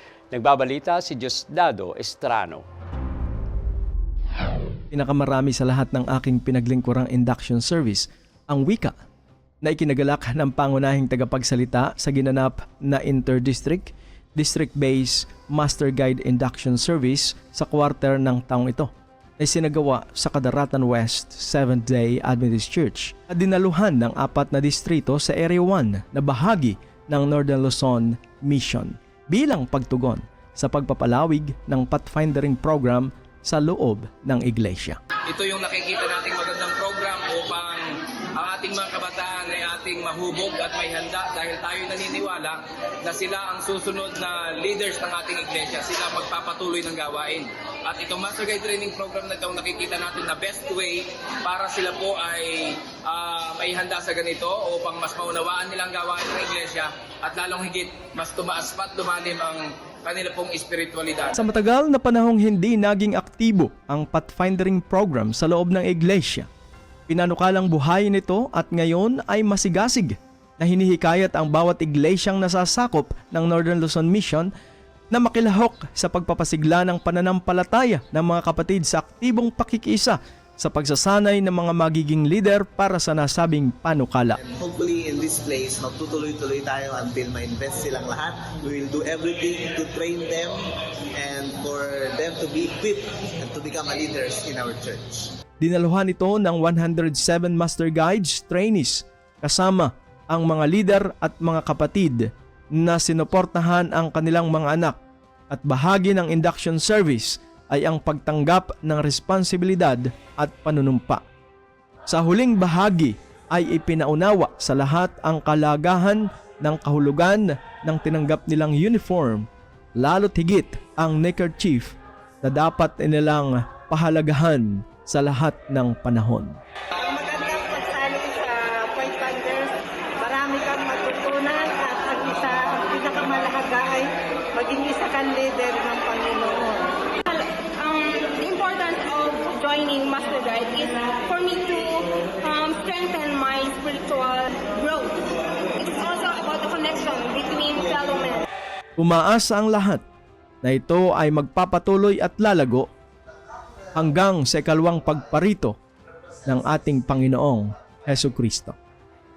Nagbabalita si Diosdado Estrano. Pinakamarami sa lahat ng aking pinaglingkurang induction service ang wika na ikinagalak ng pangunahing tagapagsalita sa ginanap na inter-district, district-based master guide induction service sa quarter ng taong ito na sinagawa sa Kadaratan West Seventh-day Adventist Church at dinaluhan ng apat na distrito sa Area 1 na bahagi ng Northern Luzon Mission bilang pagtugon sa pagpapalawig ng pathfindering program sa loob ng iglesia. Ito yung nakikita nating magandang program upang ang ating mga kabataan ay ating mahubog at may handa dahil tayo naniniwala na sila ang susunod na leaders ng ating iglesia. Sila magpapatuloy ng gawain. At itong Master Guide Training Program na ito, nakikita natin na best way para sila po ay ah, may handa sa ganito upang mas maunawaan nilang gawain ng iglesia at lalong higit mas tumaas pa at lumalim ang kanila pong espiritualidad. Sa matagal na panahong hindi naging aktibo ang pathfindering program sa loob ng iglesia, pinanukalang buhay nito at ngayon ay masigasig na hinihikayat ang bawat iglesyang nasasakop ng Northern Luzon Mission na makilahok sa pagpapasigla ng pananampalataya ng mga kapatid sa aktibong pakikisa sa pagsasanay ng mga magiging leader para sa nasabing panukala. Hopefully in this place, magtutuloy-tuloy tayo until ma-invest silang lahat. We will do everything to train them and for them to be equipped and to become a leaders in our church. Dinaluhan ito ng 107 Master Guides trainees kasama ang mga leader at mga kapatid na sinuportahan ang kanilang mga anak at bahagi ng induction service ay ang pagtanggap ng responsibilidad at panunumpa. Sa huling bahagi ay ipinaunawa sa lahat ang kalagahan ng kahulugan ng tinanggap nilang uniform, lalo't higit ang neckerchief na dapat nilang pahalagahan sa lahat ng panahon. Ang magandang pagsali sa Point Thunders, marami kang matutunan at ang isa, ang pinakamalahaga ay maging isa kang leader ng Panginoon. um, the importance of joining Master Guide is for me to um, strengthen my spiritual growth. It's also about the connection between fellow men. Umaasa ang lahat na ito ay magpapatuloy at lalago hanggang sa ikalawang pagparito ng ating Panginoong Heso Kristo.